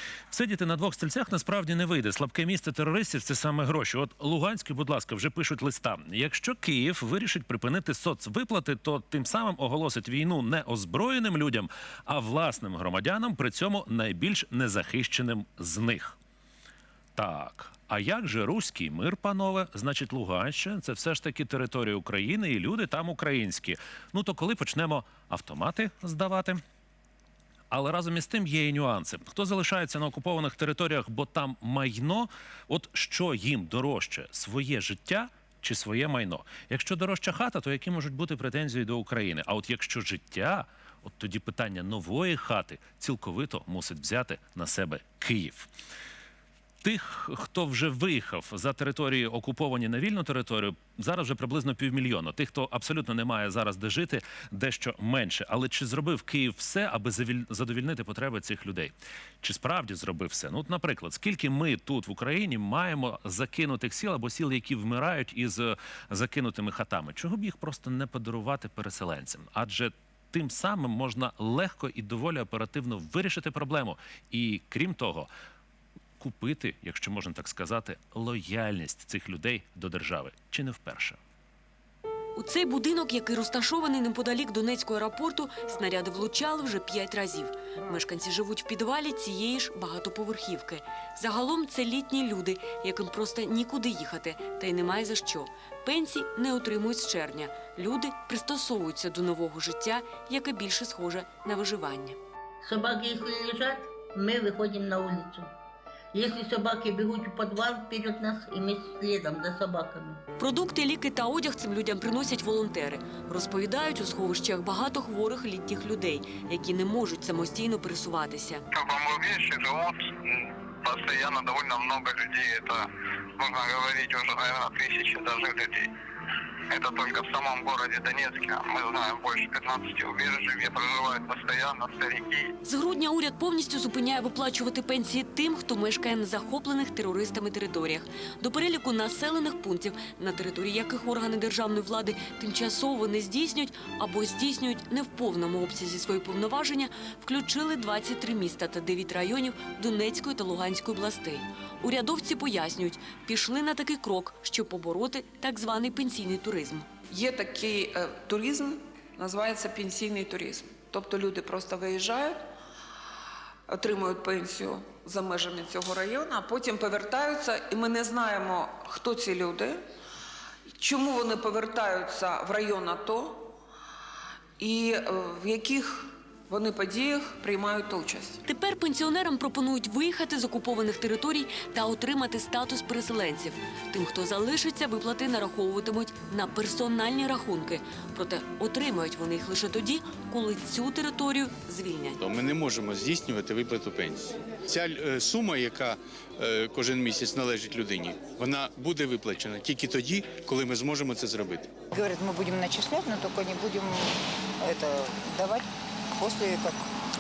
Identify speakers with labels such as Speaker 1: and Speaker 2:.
Speaker 1: Сидіти на двох стільцях насправді не вийде. Слабке місце терористів це саме гроші. От Луганський, будь ласка, вже пишуть листа. Якщо Київ вирішить припинити соцвиплати, то тим самим оголосить війну не озброєним людям, а власним громадянам, при цьому найбільш незахищеним з них. Так. А як же руський мир, панове? Значить, Луганщина це все ж таки територія України, і люди там українські. Ну то коли почнемо автомати здавати? Але разом із тим є і нюанси. Хто залишається на окупованих територіях, бо там майно, от що їм дорожче своє життя чи своє майно? Якщо дорожча хата, то які можуть бути претензії до України? А от якщо життя, от тоді питання нової хати цілковито мусить взяти на себе Київ. Тих, хто вже виїхав за території окуповані на вільну територію, зараз вже приблизно півмільйона. Тих, хто абсолютно не має зараз де жити, дещо менше. Але чи зробив Київ все, аби задовільнити потреби цих людей? Чи справді зробив все? Ну, от, наприклад, скільки ми тут в Україні маємо закинутих сіл або сіл, які вмирають із е, закинутими хатами? Чого б їх просто не подарувати переселенцям? Адже Тим самим можна легко і доволі оперативно вирішити проблему. І крім того, купити, якщо можна так сказати, лояльність цих людей до держави. Чи не вперше?
Speaker 2: У цей будинок, який розташований неподалік Донецького аеропорту, снаряди влучали вже п'ять разів. Мешканці живуть в підвалі цієї ж багатоповерхівки. Загалом це літні люди, яким просто нікуди їхати, та й немає за що. Пенсій не отримують з червня. Люди пристосовуються до нового життя, яке більше схоже на виживання.
Speaker 3: Собаки, если лежат, мы выходим на улицу. Якщо собаки бігуть у підвал вперед нас, і ми слідом за собаками.
Speaker 2: Продукти, ліки та одяг цим людям приносять волонтери. Розповідають у сховищах багато хворих літніх людей, які не можуть самостійно пересуватися.
Speaker 4: Вещи живут постоянно довольно много людей. Это можна говорить уже наверное, тысячи даже людей. Это только в самом городе Донецке. Мы знаем больше 15 убежищ, где проживают постоянно старики.
Speaker 2: З грудня уряд повністю зупиняє виплачувати пенсії тим, хто мешкає на захоплених терористами територіях. До переліку населених пунктів, на території яких органи державної влади тимчасово не здійснюють або здійснюють не в повному обсязі свої повноваження, включили 23 міста та 9 районів Донецької та Луганської областей. Урядовці пояснюють, пішли на такий крок, щоб побороти так званий пенсійний туризм.
Speaker 5: Є такий е, туризм, називається пенсійний туризм. Тобто люди просто виїжджають, отримують пенсію за межами цього району, а потім повертаються, і ми не знаємо, хто ці люди, чому вони повертаються в район АТО і е, в яких вони подіях приймають участь.
Speaker 2: Тепер пенсіонерам пропонують виїхати з окупованих територій та отримати статус переселенців. Тим, хто залишиться, виплати нараховуватимуть на персональні рахунки. Проте отримають вони їх лише тоді, коли цю територію звільнять.
Speaker 6: то ми не можемо здійснювати виплату пенсії. Ця е, сума, яка е, кожен місяць належить людині, вона буде виплачена тільки тоді, коли ми зможемо це зробити.
Speaker 7: Говорят, мы будем начислять, но только не будем это давать после как